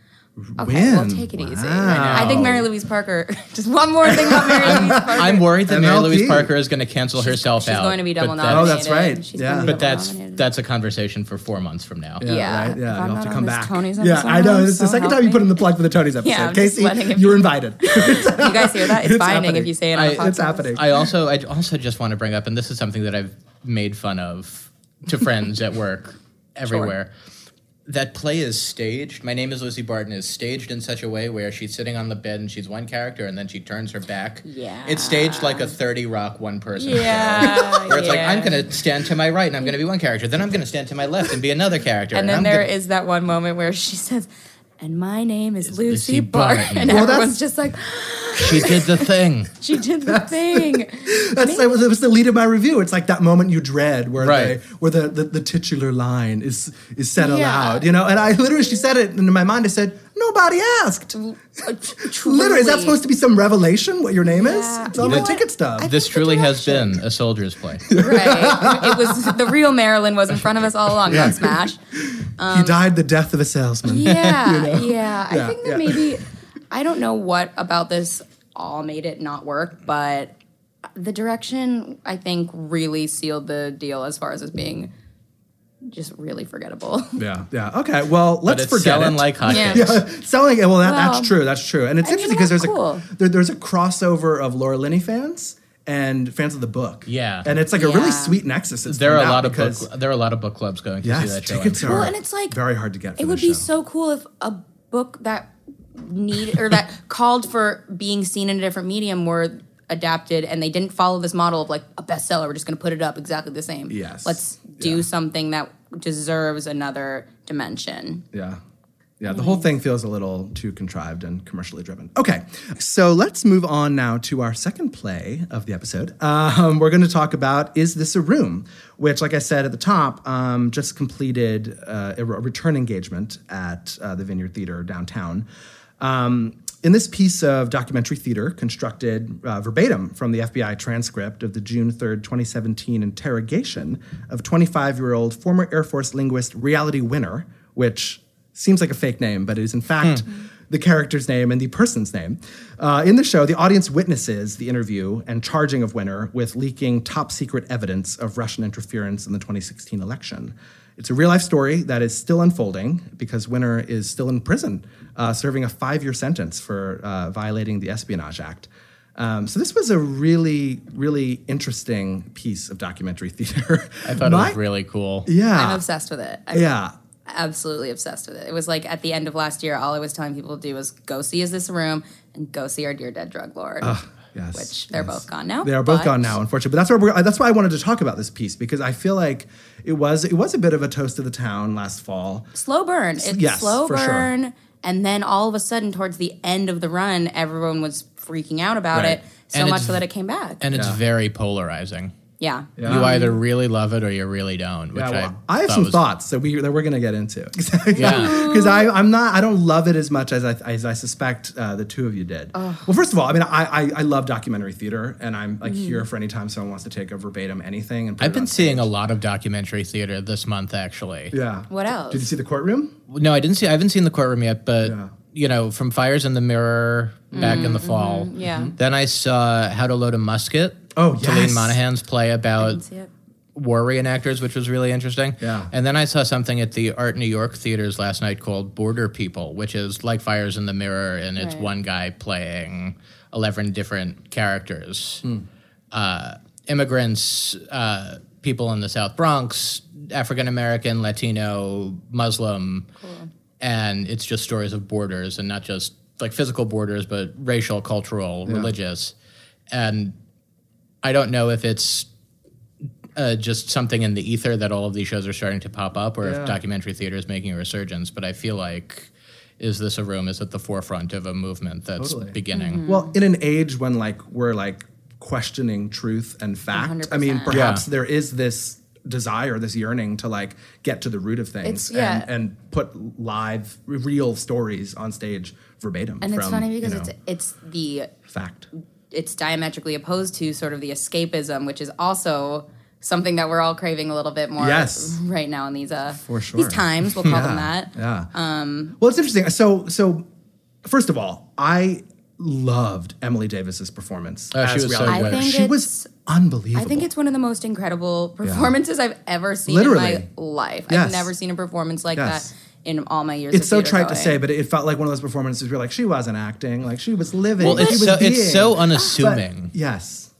okay, well, Win. take it easy. Wow. I think Mary Louise Parker. Just one more thing about Mary Louise Parker. I'm worried that Mary MLP. Louise Parker is going to cancel herself She's out. going to be but double that's- nominated. Oh, that's right. She's Yeah. going to be But double that's nominated. that's a conversation for four months from now. yeah. right? yeah. If I'm You'll have not to on come this back. Tony's yeah, episode, I know. It's the so second help time you put me. in the plug for the Tony's episode. I'm just Casey, letting it be- you're invited. You guys hear that? It's, It's binding if happening. you say it on a I- podcast. it's happening. I also I also just want to bring up, and this is something that I've made fun of to friends at work everywhere. That play is staged. My name is Lucy Barton is staged in such a way where she's sitting on the bed and she's one character, and then she turns her back. Yeah. it's staged like a Thirty Rock one person. Yeah. Where it's like yeah. I'm going to stand to my right and I'm going to be one character, then I'm going to stand to my left and be another character, And then I'm there is gonna- that one moment where she says, "And my name is Lucy, Lucy Barton," Barton. and Well, everyone's just like, she did the thing. "She did the thing." That's that was, that was the lead of my review. It's like that moment you dread where Right. they, where the, the, the titular line is is said Yeah. aloud, you know. And I literally she said it, and in my mind I said, nobody asked. Literally, is that supposed to be some revelation what your name Yeah. is? It's on You my know what? ticket stub. This truly has been a soldier's play. Right. It was the real Marilyn was in front of us all along on Smash. um, he died the death of a salesman. Um, Yeah, yeah. I Yeah, think that yeah. maybe I don't know what about this all made it not work, but the direction I think really sealed the deal as far as it being just really forgettable. Yeah, yeah. Okay, well, But let's it's forget selling it. like hotcakes. Yeah. selling it. Well, that, Well, that's true. That's true. And it's I mean, interesting because that's there's cool. a there, there's a crossover of Laura Linney fans and fans of the book. Yeah. and it's like a Yeah. really sweet nexus. It's There are turned a out lot of because, book, there are a lot of book clubs going to see Yes, that show. I'm tickets sure. are Well, and it's like very hard to get. For it would this be show. so cool if a book that need or that called for being seen in a different medium were adapted and they didn't follow this model of like a bestseller we're just going to put it up exactly the same Yes. let's do Yeah. something that deserves another dimension Yeah. Yeah, the whole thing feels a little too contrived and commercially driven. Okay, so let's move on now to our second play of the episode. Um, we're going to talk about Is This a Room? Which, like I said at the top, um, just completed uh, a re- a return engagement at uh, the Vineyard Theater downtown. Um, in this piece of documentary theater, constructed uh, verbatim from the FBI transcript of the June 3rd, 2017 interrogation of 25 year old former Air Force linguist Reality Winner, which seems like a fake name, but it is in fact the character's name and the person's name. Uh, in the show, the audience witnesses the interview and charging of Winner with leaking top secret evidence of Russian interference in the 2016 election. It's a real life story that is still unfolding because Winner is still in prison, uh, serving a five year sentence for uh, violating the Espionage Act. Um, so this was a really, really interesting piece of documentary theater. I thought it was really cool. yeah, I'm obsessed with it. I'm yeah, absolutely obsessed with it. It was like at the end of last year, all I was telling people to do was go see Is This a Room and go see Our Dear Dead Drug Lord. Ah. yes, which they're both gone now. They are both but- gone now, unfortunately. But that's why we're, uh, that's why I wanted to talk about this piece because I feel like it was it was a bit of a toast of the town last fall. slow burn. It's yes, slow for sure. burn. And then all of a sudden, towards the end of the run, everyone was freaking out about Right. it so And much it's- so that it came back. And it's very polarizing. yeah. Um, You either really love it or you really don't, which Yeah, well, I, I, have thought some was- thoughts that we that we're gonna get into because Yeah. I I'm not I don't love it as much as I as I suspect uh, the two of you did. Well, first of all, I mean I, I I love documentary theater and I'm like Mm-hmm. here for any time someone wants to take a verbatim anything. And put I've it been on- seeing a lot of documentary theater this month, actually. yeah. What else? Did you see the courtroom? No, I didn't see. I haven't seen the courtroom yet, but you know, from Fires in the Mirror back in the fall. yeah. Mm-hmm. Mhm. Then I saw How to Load a Musket. Oh, yes. Talene Monahan's play about See it? war reenactors, which was really interesting. Yeah. And then I saw something at the Art New York theaters last night called Border People, which is like Fires in the Mirror, and it's one guy playing eleven different characters, uh, immigrants, uh, people in the South Bronx, African American, Latino, Muslim, and it's just stories of borders and not just like physical borders, but racial, cultural, religious, and I don't know if it's uh, just something in the ether that all of these shows are starting to pop up, or if documentary theater is making a resurgence. But I feel like is this a room is at the forefront of a movement that's beginning. Mm-hmm. Well, in an age when like we're like questioning truth and fact, I mean, perhaps there is this desire, this yearning to like get to the root of things It's- yeah. and, and put live, real stories on stage verbatim. And it's from, funny you because know, it's it's the fact. it's diametrically opposed to sort of the escapism, which is also something that we're all craving a little bit more Yes. right now in these uh For sure. these times. We'll call them that. Yeah. well, it's interesting. So, so first of all, I loved Emily Davis's performance. Oh, she as was so Reality good. Winner. I think she was unbelievable. I think it's one of the most incredible performances I've ever seen in Literally. my life. Yes. I've never seen a performance like Yes. that in all my years. It's of so theater trite to going. say, but it felt like one of those performances where like she wasn't acting, like she was living. Well, she it's was so being. it's so But- unassuming. yes.